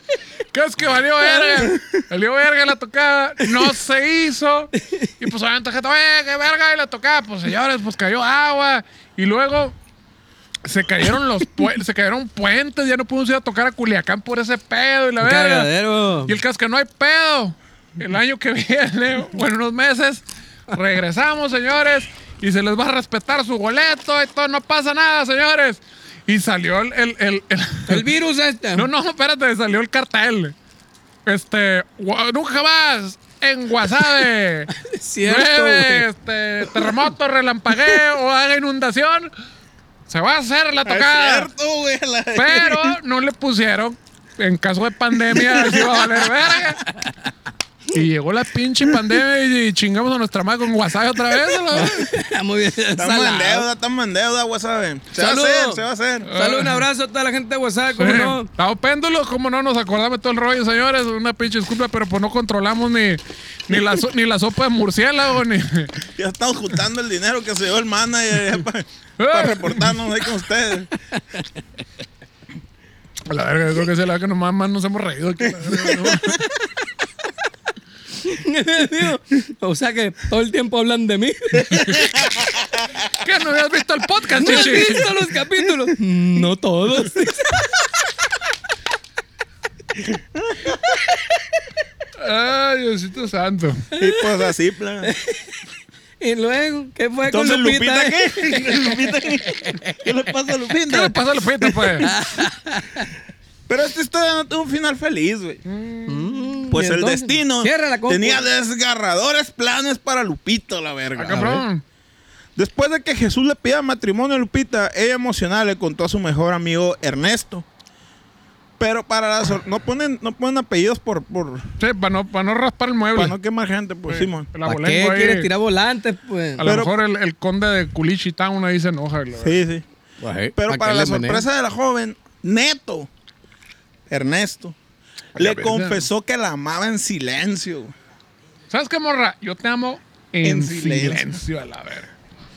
¿Qué es que valió verga? Valió verga la tocada, no se hizo. Y pues obviamente gente, oye, qué verga, y la tocada. Pues señores, pues cayó agua. Y luego se cayeron los pue- se cayeron puentes, ya no pudimos ir a tocar a Culiacán por ese pedo y la verga. Cagadero. Y el caso es que no hay pedo. El año que viene, o en unos meses, regresamos, señores. Y se les va a respetar su boleto y todo. No pasa nada, señores. Y salió el... el- el- el- El virus este. No, no, espérate. Salió el cartel. Este... gua- Nunca más en Guasave. Cierto, Llueve, güey. este, terremoto, relampagueo o haga inundación. Se va a hacer la tocada. Es cierto, güey. a la verga. Pero no le pusieron. En caso de pandemia, así va a valer verga. Y llegó la pinche pandemia y chingamos a nuestra madre con WhatsApp otra vez. ¿no? Muy bien. Estamos en salado. deuda, estamos en deuda, WhatsApp. Se Saludo. va a hacer, se va a hacer. Salud, un abrazo a toda la gente de WhatsApp, ¿cómo no? Estamos péndulos, como no nos acordamos de todo el rollo, señores. Una pinche disculpa, pero pues no controlamos ni, ni, la, so- ni la sopa de murciélago, ni. Ya estamos juntando el dinero que se dio el manager para reportarnos ahí con ustedes. A la verga, yo creo que es la que nomás más nos hemos reído aquí. la verga, ¿no? Digo, o sea que todo el tiempo hablan de mí. ¿Qué? ¿No habías visto el podcast, ¿No has chichi? visto los capítulos? Mm, No todos. Ay, Diosito santo. Y pues así, plan. Y luego, ¿qué fue Entonces, con Lupita? Lupita, eh? ¿qué? ¿Lupita qué? ¿Qué le pasa a ¿Qué le Lupita? pasa a Lupita, pues? Pero esta historia no tuvo un final feliz, güey. Mm, Pues y el entonces, destino Cierra la compu. tenía desgarradores planes para Lupito, la verga. Ah, cabrón. Después de que Jesús le pida matrimonio a Lupita, ella emocionada le contó a su mejor amigo Ernesto. Pero para la sor- no ponen no ponen apellidos por, por Sí, para no, para no raspar el mueble. para no quemar gente, pues Sí, Simón. el ¿Para abolengo qué ahí. quieres tirar volantes, pues? A lo Pero- mejor el, el conde de Culichi Town ahí se enoja. la verdad. Sí, sí. Pero ¿Pa' para qué la le manejo? sorpresa de la joven, Neto, Ernesto, le verga. confesó que la amaba en silencio. güey. ¿Sabes qué, morra? Yo te amo en, En silencio. silencio. a la verga.